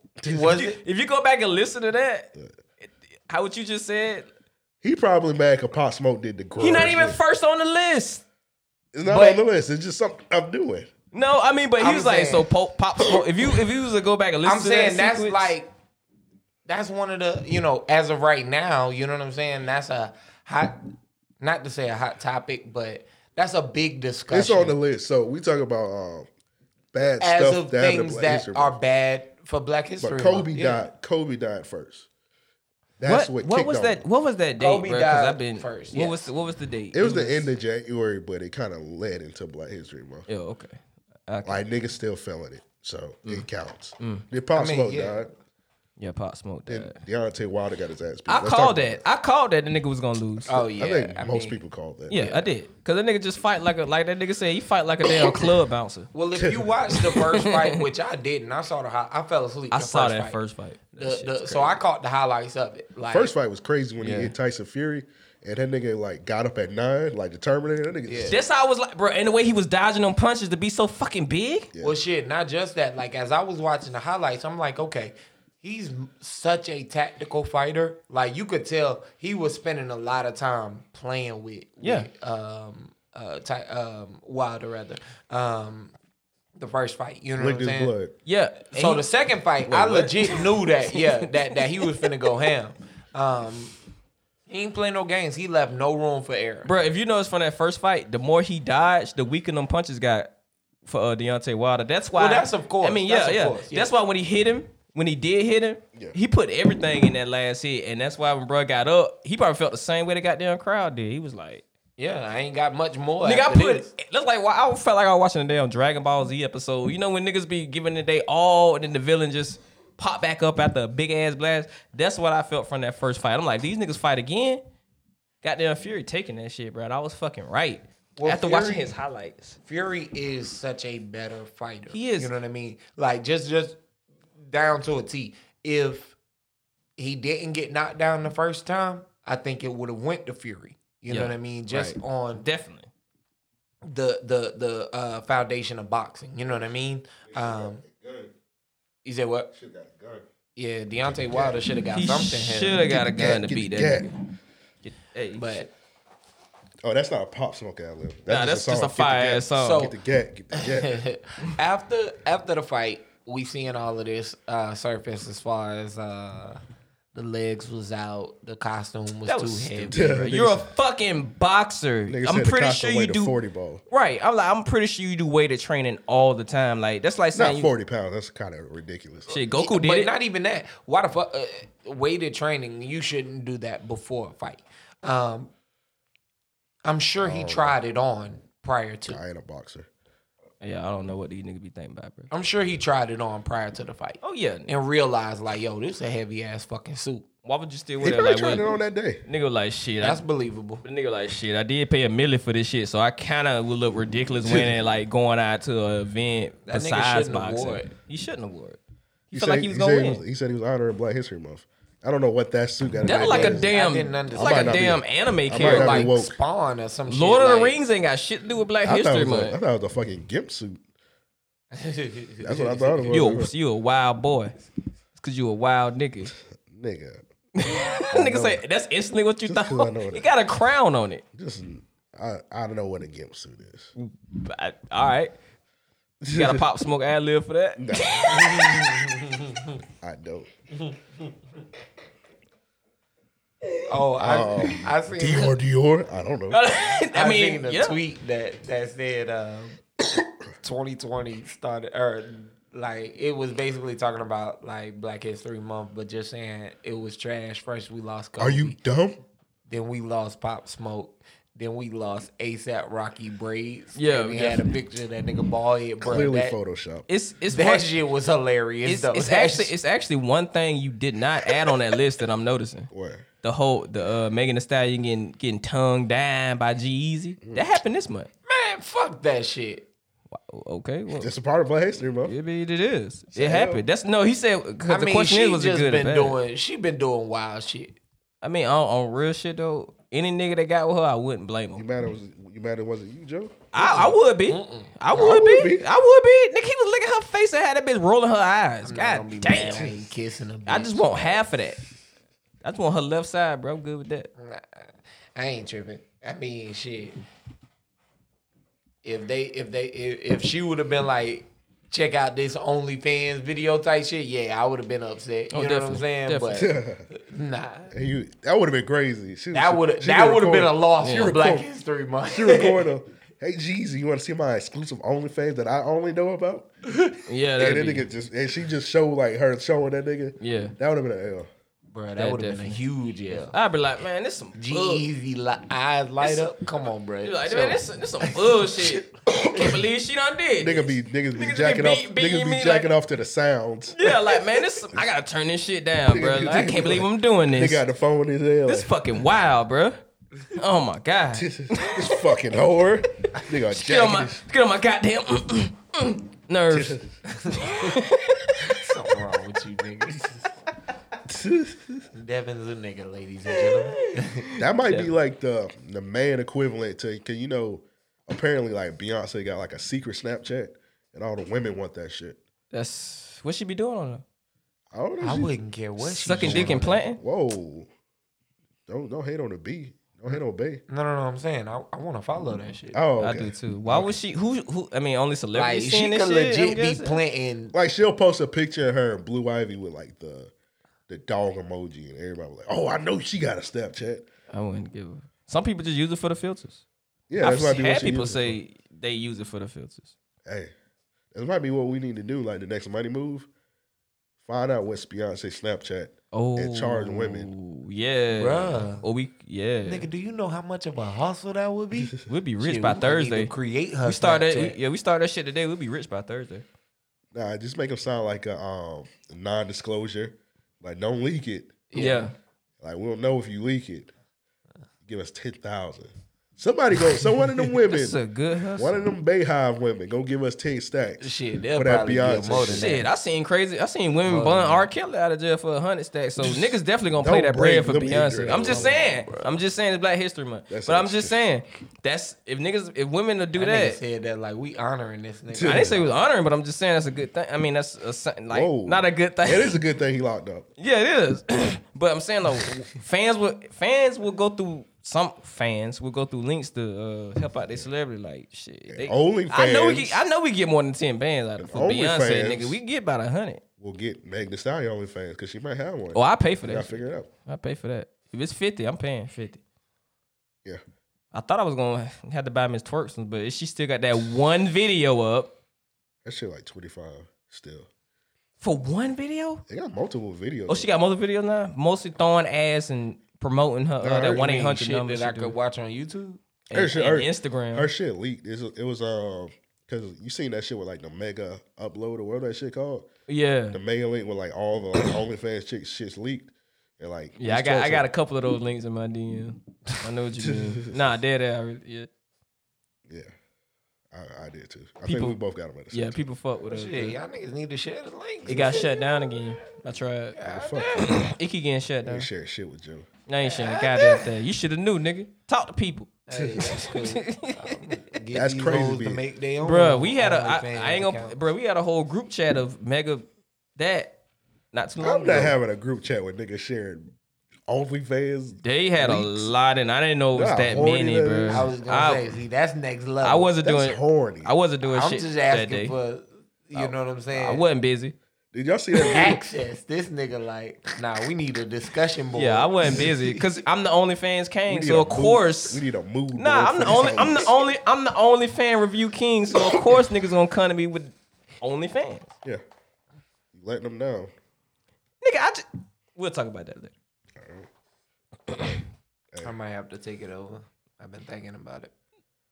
that. Was If you- it? If you go back and listen to that, how what you just said? He probably mad because Pop Smoke did the grudge. He not even nigga. first on the list. It's not but- on the list. It's just something I'm doing. No, I mean, but he I'm was like, saying- so pop, pop. Smoke- If you if you was to go back and listen, I'm to that saying that's sequence- like, that's one of the, you know, as of right now, you know what I'm saying? That's a hot, not to say a hot topic, but that's a big discussion. It's on the list. So we talk about um, bad as stuff of that happened to things Black that History Month. are bad for Black History. But Month. Kobe Yeah. died. Kobe died first. That's what. what what kicked was off. that? What was that date? Kobe bro? 'Cause died I've been first, What yes. was the, what was the date? It was the end of January, but it kind of led into Black History Month. Yeah, okay. okay. Like niggas still feeling it, so Mm. it counts. Then Pop I mean, Smoke yeah. died. Yeah, Pop Smoke Then died. Deontay Wilder got his ass beat. I Let's talk called about that. I called that the nigga was gonna lose. Oh yeah, I think I most mean- people called that. yeah, I did. Cause that nigga just fight like a like that nigga said he fight like a damn club bouncer. Well, if you watched the first fight, which I didn't, I saw the hi- I fell asleep. I the saw first that fight. first fight. That The- shit the- was so I caught the highlights of it. Like First fight was crazy when Yeah. he hit Tyson Fury, and that nigga like got up at nine, like the Terminator. That nigga, crazy. That's how I was like, bro. And the way he was dodging them punches to be so fucking big. Well, shit, not just that. Like, as I was watching the highlights, I'm like, okay, he's m- such a tactical fighter. Like, you could tell he was spending a lot of time playing with, Yeah. with, um, uh, Ty, um, Wilder rather, um, the first fight. You know licked his what I'm saying? blood. Yeah. And So he- the second fight, I legit knew that, yeah, that that he was finna go ham. Um, he ain't playing no games. He left no room for error. Bro, if you notice from that first fight, the more he dodged, the weaker them punches got for uh, Deontay Wilder. That's why. Well, that's of course. I mean, yeah, That's of yeah. course, yeah. That's why when he hit him, when he did hit him, Yeah. he put everything in that last hit, and that's why when bro got up, he probably felt the same way the goddamn crowd did. He was like, Yeah, I ain't got much more. "Nigga, I after this. put." That's like why I felt like I was watching a damn Dragon Ball Z episode. You know when niggas be giving it they all, and then the villain just pop back up after a big ass blast. That's what I felt from that first fight. I'm like, these niggas fight again. Goddamn Fury taking that shit, bro. I was fucking right. Well, After Fury- watching his highlights, Fury is such a better fighter. He is. You know what I mean? Like just just down to a T. If he didn't get knocked down the first time, I think it would have went to Fury. You know Yeah, what I mean? Just right. on definitely. the the the uh, foundation of boxing. You know what I mean? Um, you said what? Yeah, Deontay Wilder should have got He something. should have got a gun to beat that. Gat. nigga. Get- Hey, But Oh, that's not a pop smoke ad lib. nah, that's just a Get the fire Gat. ass song. So- Get the gat. Get the gat. after after the fight, we seeing all of this uh, surface as far as uh, the legs was out, the costume was, that was too heavy. stupid. bro. You're a fucking boxer. Nigga I'm said the pretty costume sure you weighed a do. 40 ball. Right. I'm like, I'm pretty sure you do weighted training all the time. Like that's like It's not saying you, 40 pounds. That's kind of ridiculous. shit. Goku did but it. not even that. Why the fuck uh, weighted training? You shouldn't do that before a fight. Um, I'm sure he tried it on prior to. Oh, I ain't a boxer. yeah, I don't know what these niggas be thinking about, bro. I'm sure he tried it on prior to the fight Oh yeah. and realized like, yo, this a heavy ass fucking suit. Why would you still He wear that? probably Like, tried it what- on that day. nigga, like shit. I- That's believable. The nigga like shit. I did pay a million for this shit, so I kind of would look ridiculous winning like going out to an event That nigga besides shouldn't have boxing. wore it. He shouldn't have wore it. He, He felt said, like he was he, gonna said win. he, was, he said he was honored Black History Month. I don't know what that suit got to do that with look like a that. damn, didn't that's understand. like a I might not be- damn anime might character. not be Like, Like woke. Spawn or some shit. Lord of the like- Rings ain't got shit to do with Black I thought, History it was a, I Month. thought it was a fucking gimp suit. That's what I thought it was. You a, you a wild boy. It's cause you a wild nigga. Nigga, nigga say that's instantly what you Just 'cause I thought. know that. It got a crown on it. just I, I don't know what a gimp suit is. I- all right. You got a pop smoke ad lib for that? I don't. Oh, I, I seen, Dior, Dior. I don't know. I I mean, seen a yeah. tweet that that said um, 2020 started or like it was basically talking about like Black History Month, but just saying it was trash. First we lost Kobe, Are you dumb? then we lost Pop Smoke. Then we lost ASAP Rocky braids. Yeah, and we yeah. had a picture of that nigga bald head. Bro, Clearly that, Photoshop. It's it's that one- shit was hilarious. it's, though. it's That actually shit- it's actually one thing you did not add on that list that I'm noticing. Where? The whole the uh, Megan Thee Stallion getting getting tongue down by G Easy Mm. that happened this month. Oh, man, fuck that shit. Okay, well, That's a part of Black History Month. I mean, it is. It happened. That's no. He said because I the mean, question she is was it just good or been bad. doing. She been doing wild shit. I mean, on, on real shit though, any nigga that got with her, I wouldn't blame You him. mad? It was you mad? It wasn't you, Joe? I, I would be. I would, be. I would be. Nigga, he was licking her face and had that bitch rolling her eyes. Don't be God mad. I damn. ain't kissing a bitch. I just want half of that. I just want her left side, bro. I'm good with that. I ain't tripping. I mean, shit. If they, if they, if, if she would have been like, check out this OnlyFans video type shit, yeah, I would have been upset. You Oh, know what I'm definitely, saying? definitely. But nah, And you that would have been crazy. She, that she- would she that could would have been a record- loss she for record- Black History Month. She recorded. Hey Jeezy, you want to see my exclusive OnlyFans that I only know about? Yeah, And that'd that be- nigga just and she just showed like her showing that nigga. Yeah. that would have been an L. Bro, that That would have been a definitely. huge yeah. I'd be like, man, this some bull- Jeezy li- eyes light up. Come on, bro. Be Like, man, this, this some bullshit. Can't believe she done did. this. Nigga be niggas be Niggas jacking be off beat- beating niggas me be jacking like- off to the sounds. Yeah, like man, this I gotta turn this shit down, bro. Like, I can't believe I'm doing They this. got the phone in his This head. fucking wild, bro. Oh my god. This, this fucking whore. Nigga Get on my jacking get on my goddamn mm, nerves. his- something wrong with you niggas. Devin's a nigga, ladies and gentlemen. That might be like the the man equivalent to cause you know, apparently like Beyonce got like a secret Snapchat and all the women want that shit. That's what she be doing on her. I don't know. I she- wouldn't care what she's Sucking dick and planting. Whoa. Don't don't hate on the B. Don't hate on Bay. No, no, no. I'm saying I, I want to follow that shit. Oh I okay. do too. Why would she? Who? Who? I mean, only like celebrities she seeing could this shit. I'm legit be guessing? planting. Like she'll post a picture of her and Blue Ivy with like the the dog emoji and everybody was like, Oh, I know she got a Snapchat. I wouldn't give. A, some people just use it for the filters. Yeah, I've that's might be had what she people uses. say they use it for the filters. Hey, that might be what we need to do. Like the next money move, find out what's Beyonce Snapchat. Oh, charge women. Yeah, Bruh. Or we, yeah, Nigga, do you know how much of a hustle that would be? we'd be rich Shit, by we might need to Thursday. create her. We started, Snapchat. we, yeah, we started that shit today. We'll be rich by Thursday. Nah, just make them sound like a um, non-disclosure. Like don't leak it. Yeah, Like we don't know if you leak it. give us ten thousand. Somebody go. So one of them women. That's a good hustle. One of them Bayhive women go give us ten stacks. Shit, they'll for that probably Beyonce get more than shit. Shit, I seen crazy. I seen women bun R. Kelly out of jail for a hundred stacks. So niggas definitely gonna play Don't that bread break for them Beyonce. ignorant. I'm just saying. I'm just saying it's Black History Month. That's but I'm it. just saying that's if niggas if women to do That that. nigga said that like we honoring this Dude. I nigga. didn't say it was honoring, but I'm just saying that's a good thing. I mean, that's a, si- like Whoa. not a good thing. It is a good thing he locked up. Yeah, it is. but I'm saying though, fans will fans will go through some fans will go through links to uh, help out their celebrity. Like shit, they, Only I know we fans- get, I know we get more than ten bands out of for Only Beyonce, fans- nigga. We get about a hundred. We'll get Meg Thee Stallion only fans because she might have one. Oh, I pay for I gotta that. figure it out. I pay for that. If it's fifty, I'm paying fifty. Yeah. I thought I was gonna have to buy Miss Twerks, but if she still got that one video up That shit like twenty five still. for one video. They got multiple videos. Oh, she got multiple videos now, mostly throwing ass and promoting her uh, her that one eight Ain't hundred shit number that she I do. could watch on YouTube. and, Her shit- and her- Instagram. Her shit leaked. It's, it was uh because you seen that shit with like the mega upload or whatever that shit called. yeah, The mega link with like all the like, OnlyFans chicks shits leaked. And like Yeah, I these got I folks got a are- couple of those links in my DM. I know what you mean. Nah, dead ass. I really- Yeah, yeah. I, I did too. I People- think we both got them at the same yeah. People fuck with us. Shit, y'all niggas need to share the link. It got shut down again. I tried. time. Fuck, that. It keep getting shut I down. ain't sharing shit with you. I ain't shit. Goddamn thing. You should have knew, nigga. Talk to people, Get That's these crazy, hoes to bitch. make their own. Bruh, We had a. I, OnlyFans I ain't gonna. account. Bruh, we had a whole group chat of mega that not too long I'm not ago. having a group chat with niggas sharing OnlyFans. They had a lot, and I didn't know it was Nah, that horny many, than- bruh. I was gonna I, say, see, that's next level. I wasn't That's doing. horny. I wasn't doing I'm shit just that asking day. Oh. for, you know what I'm saying? I wasn't busy. Did y'all see that? video? access. This nigga like, nah, we need a discussion board. Yeah, I wasn't busy because I'm the only fans We king. need So a of mood- course, we need a mood. nah, board I'm for the these only, I'm hoes. the only, I'm the only fan review king. So of course, niggas gonna come to me with only fans. Yeah, you letting them down. Nigga, I just, we'll talk about that later. I might have to take it over. I've been thinking about it.